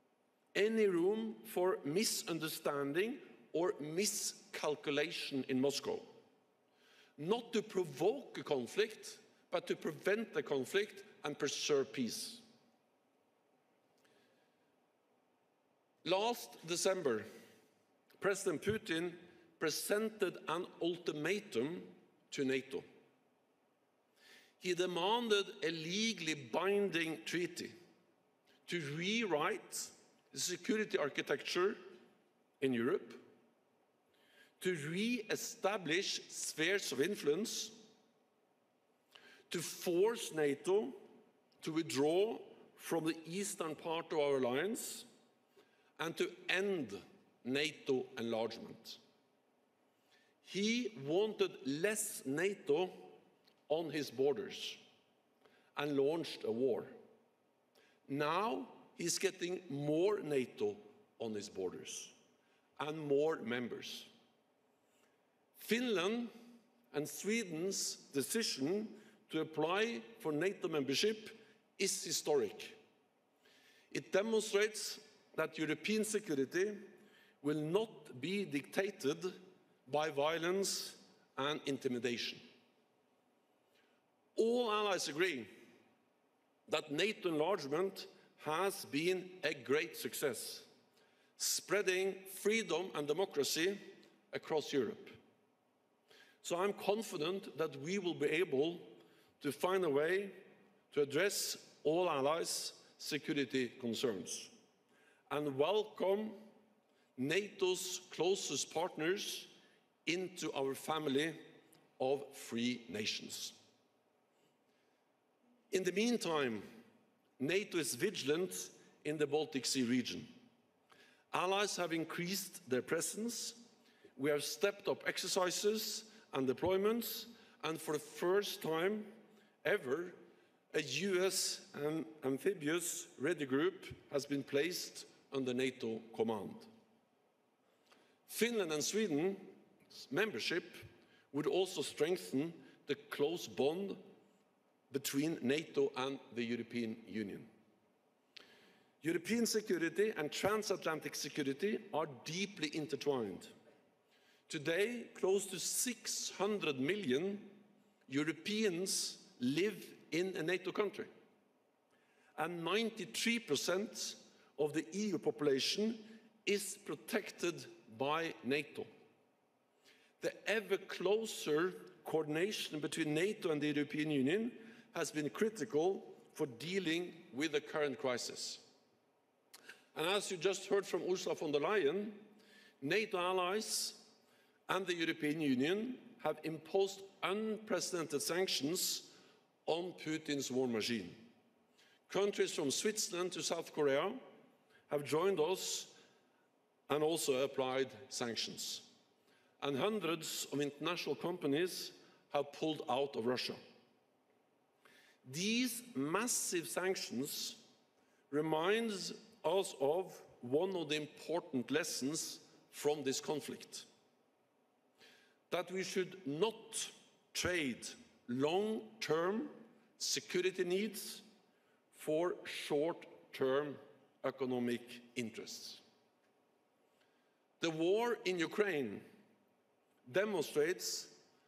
any room for misunderstanding or miscalculation in Moscow. Not to provoke a conflict, but to prevent a conflict and preserve peace. Last December, President Putin presented an ultimatum to NATO. He demanded a legally binding treaty to rewrite the security architecture in Europe, to re-establish spheres of influence, to force NATO to withdraw from the eastern part of our alliance, and to end NATO enlargement. He wanted less NATO on his borders and launched a war. Now he's getting more NATO on his borders and more members. Finland and Sweden's decision to apply for NATO membership is historic. It demonstrates that European security will not be dictated by violence and intimidation. All allies agree that NATO enlargement has been a great success, spreading freedom and democracy across Europe. So I'm confident that we will be able to find a way to address all allies' security concerns and welcome NATO's closest partners into our family of free nations. In the meantime, NATO is vigilant in the Baltic Sea region. Allies have increased their presence. We have stepped up exercises and deployments, and for the first time ever, a US amphibious ready group has been placed under NATO command. Finland and Sweden's membership would also strengthen the close bond between NATO and the European Union. European security and transatlantic security are deeply intertwined. Today, close to 600 million Europeans live in a NATO country, and 93% of the EU population is protected by NATO. The ever closer coordination between NATO and the European Union has been critical for dealing with the current crisis. And as you just heard from Ursula von der Leyen, NATO allies and the European Union have imposed unprecedented sanctions on Putin's war machine. Countries from Switzerland to South Korea have joined us and also applied sanctions. And hundreds of international companies have pulled out of Russia. These massive sanctions reminds us of one of the important lessons from this conflict. That we should not trade long-term security needs for short-term economic interests. The war in Ukraine demonstrates